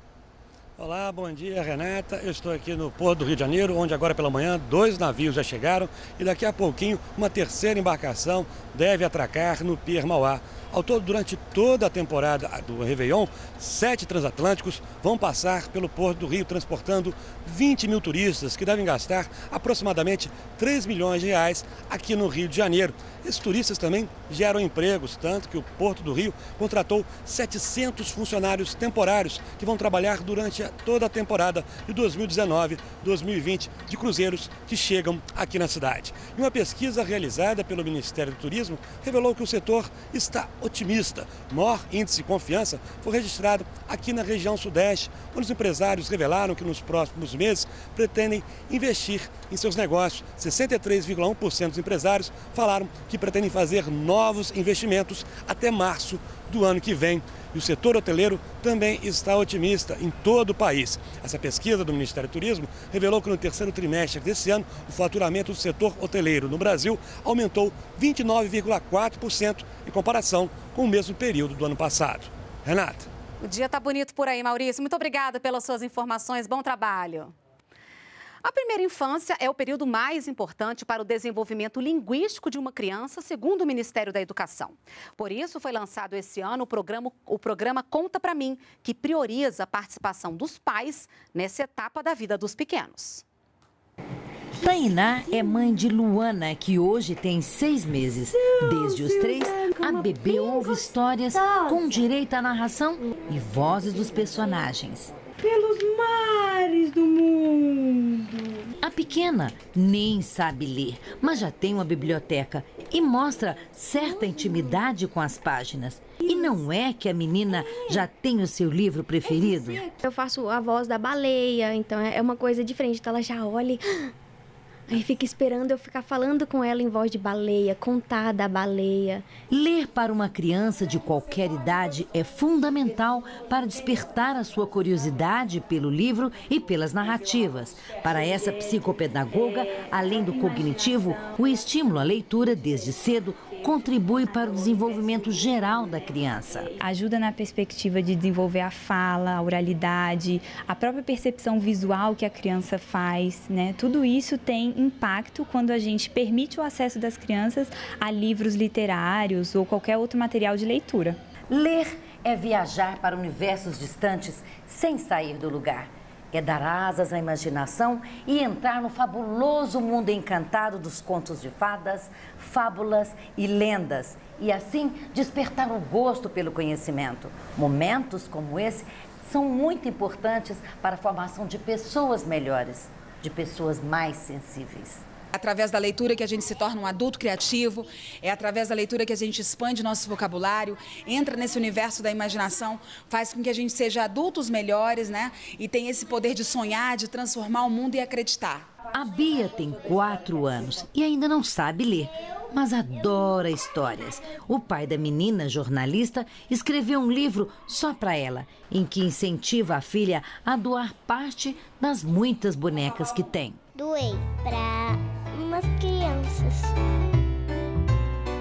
Olá, bom dia Renata. Eu estou aqui no Porto do Rio de Janeiro, onde agora pela manhã dois navios já chegaram e daqui a pouquinho uma terceira embarcação deve atracar no Pier Mauá. Ao todo, durante toda a temporada do Réveillon, sete transatlânticos vão passar pelo Porto do Rio, transportando 20 mil turistas que devem gastar aproximadamente 3 milhões de reais aqui no Rio de Janeiro. Esses turistas também geram empregos, tanto que o Porto do Rio contratou 700 funcionários temporários que vão trabalhar durante toda a temporada de 2019-2020 de cruzeiros que chegam aqui na cidade. E uma pesquisa realizada pelo Ministério do Turismo revelou que o setor está otimista. O maior índice de confiança foi registrado aqui na região sudeste, onde os empresários revelaram que nos próximos meses pretendem investir em seus negócios. 63,1% dos empresários falaram que pretendem fazer novos investimentos até março do ano que vem. E o setor hoteleiro também está otimista em todo país. Essa pesquisa do Ministério do Turismo revelou que no terceiro trimestre desse ano, o faturamento do setor hoteleiro no Brasil aumentou 29,4% em comparação com o mesmo período do ano passado. Renata. O dia está bonito por aí, Maurício. Muito obrigada pelas suas informações. Bom trabalho. A primeira infância é o período mais importante para o desenvolvimento linguístico de uma criança, segundo o Ministério da Educação. Por isso, foi lançado esse ano o programa, o programa Conta para Mim, que prioriza a participação dos pais nessa etapa da vida dos pequenos. Tainá é mãe de Luana, que hoje tem seis meses. Desde os três, a bebê ouve histórias com direito à narração e vozes dos personagens pelos mares do mundo. A pequena nem sabe ler, mas já tem uma biblioteca e mostra certa intimidade com as páginas. E não é que a menina já tem o seu livro preferido? Eu faço a voz da baleia, então é uma coisa diferente. Então ela já olha e Aí fica esperando eu ficar falando com ela em voz de baleia, contar da baleia. Ler para uma criança de qualquer idade é fundamental para despertar a sua curiosidade pelo livro e pelas narrativas. Para essa psicopedagoga, além do cognitivo, o estímulo à leitura desde cedo contribui para o desenvolvimento geral da criança. Ajuda na perspectiva de desenvolver a fala, a oralidade, a própria percepção visual que a criança faz, né? Tudo isso tem impacto quando a gente permite o acesso das crianças a livros literários ou qualquer outro material de leitura. Ler é viajar para universos distantes sem sair do lugar é dar asas à imaginação e entrar no fabuloso mundo encantado dos contos de fadas, fábulas e lendas, e assim despertar o gosto pelo conhecimento. Momentos como esse são muito importantes para a formação de pessoas melhores, de pessoas mais sensíveis. É através da leitura que a gente se torna um adulto criativo, é através da leitura que a gente expande nosso vocabulário, entra nesse universo da imaginação, faz com que a gente seja adultos melhores, né? E tem esse poder de sonhar, de transformar o mundo e acreditar. A Bia tem quatro anos e ainda não sabe ler, mas adora histórias. O pai da menina, jornalista, escreveu um livro só para ela, em que incentiva a filha a doar parte das muitas bonecas que tem. Doei para crianças.